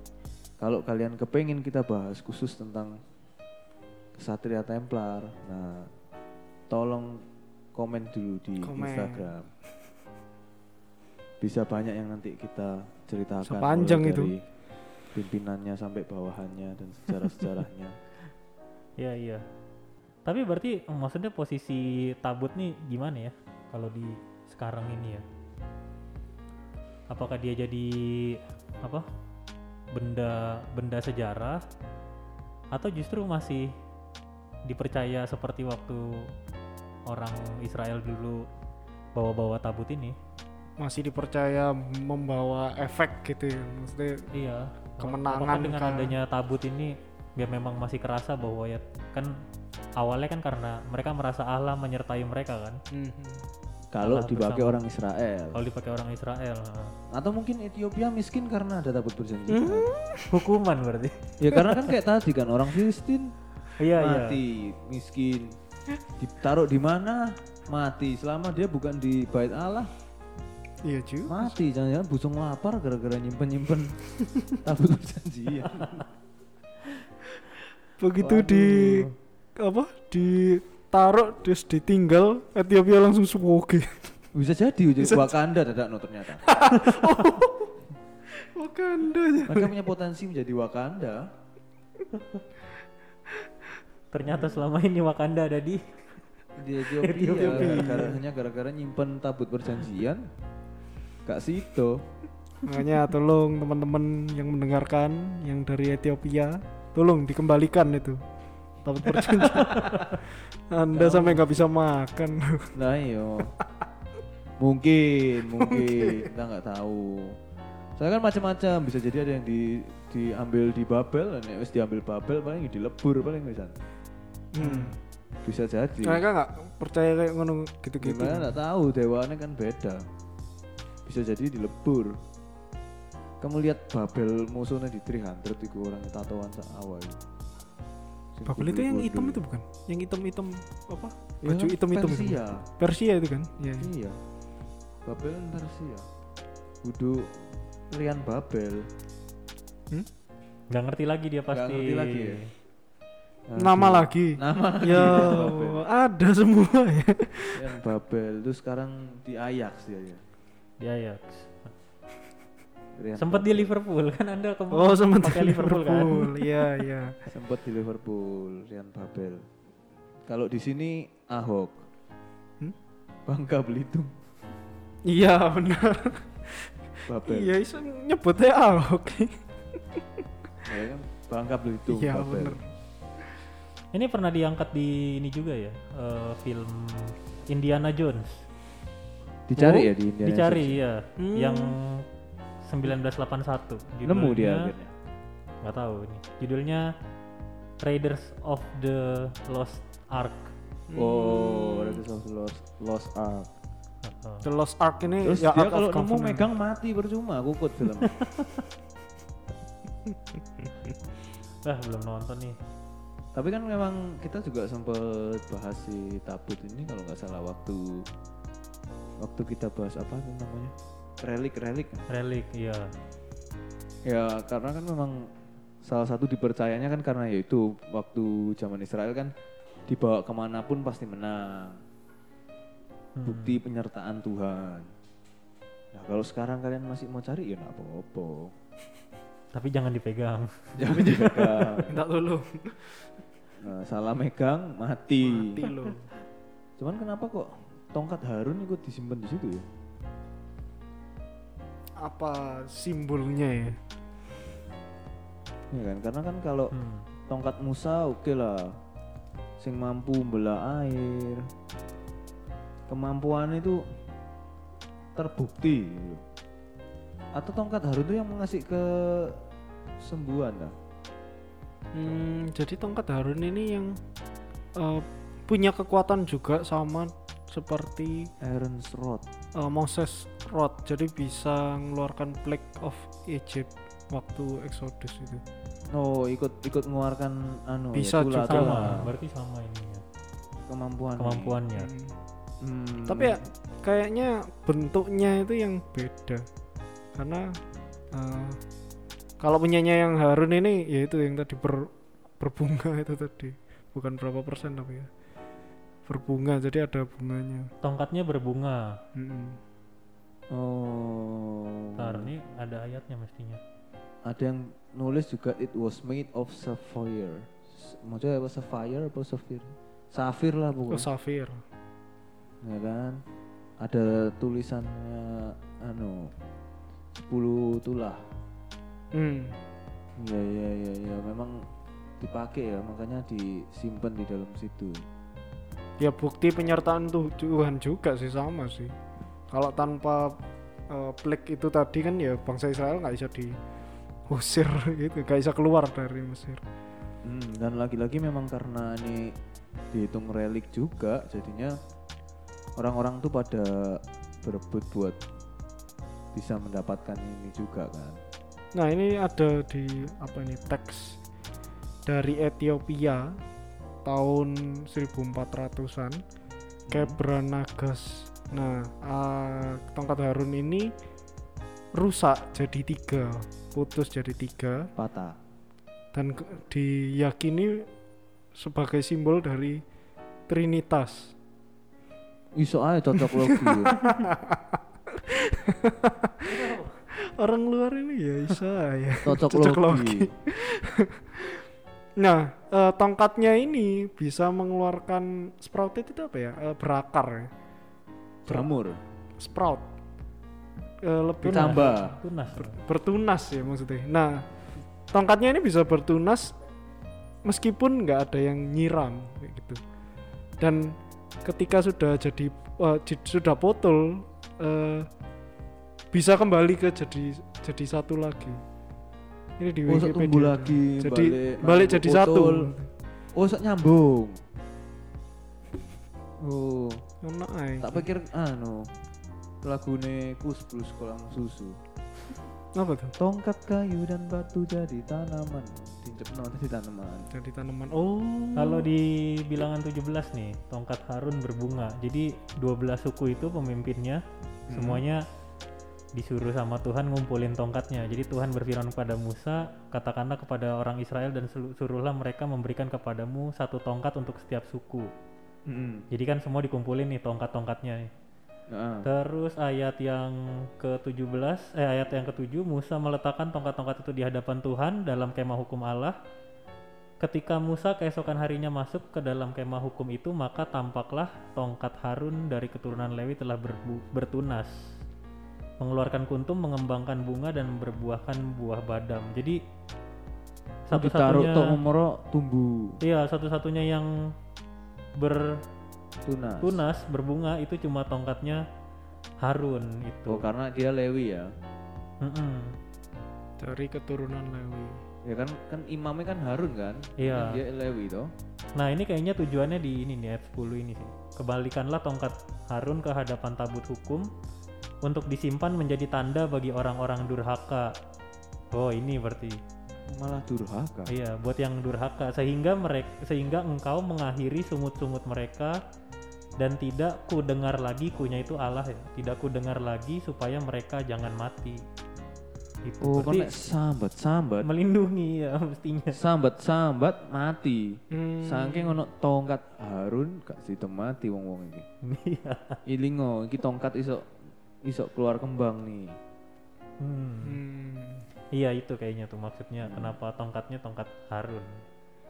kalau kalian kepengen kita bahas khusus tentang Satria Templar nah tolong komen dulu di Komen. Instagram bisa banyak yang nanti kita ceritakan Sepanjang mulai itu. dari pimpinannya sampai bawahannya dan sejarah-sejarahnya Iya iya. Tapi berarti maksudnya posisi tabut nih gimana ya kalau di sekarang ini ya? Apakah dia jadi apa? Benda benda sejarah atau justru masih dipercaya seperti waktu orang Israel dulu bawa-bawa tabut ini? Masih dipercaya membawa efek gitu ya. Maksudnya Iya. Kemenangan Apakah dengan kah? adanya tabut ini ya memang masih kerasa bahwa ya kan awalnya kan karena mereka merasa Allah menyertai mereka kan. mhm. kalau dipakai bersama. orang Israel Kalau dipakai orang Israel, atau mungkin Ethiopia miskin karena ada tabut perjanjian Hmm. hukuman berarti. ya karena kan kayak tadi kan orang Filistin Iya iya. mati miskin ditaruh di mana mati selama dia bukan di bait Allah Iya cuy. mati jangan-jangan busung lapar gara-gara nyimpen nyimpen tabut perjanjian Begitu di apa? Ditaruh terus ditinggal Ethiopia langsung suwoge. bisa jadi ujung Wakanda dadak no ternyata Wakanda ya. mereka punya potensi menjadi Wakanda Ternyata selama ini Wakanda ada di di Ethiopia, Ethiopia. hanya gara-gara nyimpen tabut perjanjian Kak Sito Makanya tolong teman-teman yang mendengarkan yang dari Ethiopia, tolong dikembalikan itu. Tabut perjanjian. Anda sampai nggak bisa makan. Nah iyo Mungkin, mungkin. Kita nggak tahu. Saya kan macam-macam. Bisa jadi ada yang di diambil di Babel dan wis diambil Babel paling dilebur paling bisa. Hmm. bisa jadi. Mereka nggak percaya kayak ngono gitu-gitu. gimana? Nggak tahu. Dewaannya kan beda bisa jadi dilebur kamu lihat Babel musuhnya di 300 itu orang tatoan sak awal Babel itu yang hitam itu bukan? Yang hitam-hitam apa? Ya, Baju hitam-hitam itu. Persia Persia itu kan? Iya. iya Babel kan Persia kudu lian Babel nggak ngerti lagi dia Nggak pasti. ngerti lagi ya? Nama lagi. nama lagi Ya, Babel. ada semua ya. yang Babel itu sekarang di Ajax dia ya Di Ajax. Sempat di. Liverpool kan Anda kemarin Oh, sama pakai Liverpool, kan. Iya, iya. sempat di Liverpool Rian Babel kalau di sini Ahok Hmm? Bangka Belitung Iya, benar. Babel Iya, iso nyebutnya Ahok. Ya kan Bangka Belitung Iya, Babel benar. Ini pernah diangkat di ini juga ya, eh, film Indiana Jones. Dicari Oh, ya di India Dicari ya, Hmm. yang 1981. nemu dia Judulnya- akhirnya nggak tahu ini. Judulnya Raiders of the Lost Ark. oh Raiders of the Lost, Lost Ark. The Lost Ark ini terus ya dia kalau nemu megang mati percuma kukut film Ah, belum nonton nih. tapi kan memang kita juga sempet bahas si tabut ini kalau nggak salah waktu waktu kita bahas apa namanya relik relik Relik, iya. Ya karena kan memang salah satu dipercayanya kan karena yaitu waktu zaman Israel kan dibawa ke mana pun pasti menang. Hmm. Bukti penyertaan Tuhan. Nah kalau sekarang kalian masih mau cari ya nggak apa-apa. Tapi jangan dipegang. Jangan dijaga. Minta tolong. Nah, salah megang mati. Mati lo. Cuman kenapa kok tongkat Harun ikut disimpan di situ ya? Apa simbolnya ya? Ya kan karena kan kalau Hmm. tongkat Musa oke lah sing mampu belah air kemampuan itu terbukti gitu. atau tongkat Harun itu yang mengasih ke sembuhan dah Hmm, jadi tongkat Harun ini yang eh, punya kekuatan juga sama seperti Aaron's Rod. uh, Moses Rod jadi bisa mengeluarkan Plague of Egypt waktu Exodus itu Oh, ikut ikut mengeluarkan anu Bisa ya, juga. sama berarti sama ininya kemampuan. kemampuannya Hmm. Hmm. tapi ya kayaknya bentuknya itu yang beda karena uh, kalau punyanya yang Harun ini ya itu yang tadi ber, berbunga itu tadi bukan berapa persen tapi ya berbunga jadi ada bunganya tongkatnya berbunga Mm-mm. Oh. ntar ini ada ayatnya mestinya Ada yang nulis juga it was made of sapphire. Maksudnya apa sapphire apa sapphire? Safir lah oh pokoknya. safir ya kan? Ada tulisannya anu 10 tulah. Hmm. Iya iya iya iya memang dipakai ya makanya disimpan di dalam situ. Ya bukti penyertaan tuh Tuhan juga sih sama sih. Kalau tanpa uh, Plague itu tadi kan ya bangsa Israel nggak bisa diusir gitu nggak bisa keluar dari Mesir. Hmm, dan lagi-lagi memang karena ini dihitung relik juga, jadinya orang-orang tuh pada berebut buat bisa mendapatkan ini juga kan. Nah ini ada di apa ini teks dari Ethiopia tahun 1400-an Kebranagas. Nah ah, tongkat Harun ini rusak jadi tiga, putus jadi tiga Patah. dan diyakini sebagai simbol dari Trinitas. Iso aja cocok logi. Orang luar ini ya bisa ya. Cocok, Cocok logi. logi. Nah, eh, tongkatnya ini bisa mengeluarkan sprouted itu apa ya? Eh, berakar ya. Jamur. Sprout. Eh, lebih Ditambah. tunas bertunas ya maksudnya. Nah, tongkatnya ini bisa bertunas meskipun nggak ada yang nyiram kayak gitu. Dan ketika sudah jadi eh, ji- sudah potol eh, bisa kembali ke jadi jadi satu lagi. Ini di Oh, Wikipedia. tumbuh lagi, Jadi balik, balik, jadi botol. satu. Oh, sok nyambung. Oh, Ono ae. tak pikir anu lagune kus plus kolam susu. Apa tuh? Tongkat kayu dan batu jadi tanaman. Dicepno jadi tanaman. Jadi tanaman. Oh. Kalau di bilangan 17 nih, tongkat Harun berbunga. Jadi 12 suku itu pemimpinnya Hmm. semuanya disuruh sama Tuhan ngumpulin tongkatnya. Jadi Tuhan berfirman kepada Musa, katakanlah kepada orang Israel dan suruhlah mereka memberikan kepadamu satu tongkat untuk setiap suku. Mm-mm. Jadi kan semua dikumpulin nih tongkat-tongkatnya. nih. Nah, Terus ayat yang ke-17, eh ayat yang ke-7 Musa meletakkan tongkat-tongkat itu di hadapan Tuhan dalam kemah hukum Allah. Ketika Musa keesokan harinya masuk ke dalam kemah hukum itu, maka tampaklah tongkat Harun dari keturunan Lewi telah berbu- bertunas. Mengeluarkan kuntum, mengembangkan bunga dan berbuahkan buah badam. Jadi satu-satunya tok umro tumbuh Iya, satu-satunya yang bertunas, tunas. berbunga itu cuma tongkatnya Harun itu. Oh, karena dia Lewi ya. Mm-mm. Dari keturunan Lewi. Ya kan kan imamnya kan Harun kan? Iya. Kan dia Lewi toh. Nah ini kayaknya tujuannya di ini nih ayat 10 ini sih. Kebalikanlah tongkat Harun ke hadapan tabut hukum untuk disimpan menjadi tanda bagi orang-orang durhaka. Oh ini berarti Malah durhaka. iya buat yang durhaka sehingga mereka sehingga engkau mengakhiri sungut-sungut mereka dan tidak ku dengar lagi kunya itu Allah ya tidak ku dengar lagi supaya mereka jangan mati itu Oh, berarti sambat sambat. melindungi ya mestinya Sambat sambat mati. Hmm. Saking ono tongkat Harun gak situ mati wong-wong iki. Iya. Ilingo iki tongkat iso iso keluar kembang nih. Hmm. Hmm. Iya itu kayaknya tuh maksudnya kenapa tongkatnya tongkat Harun.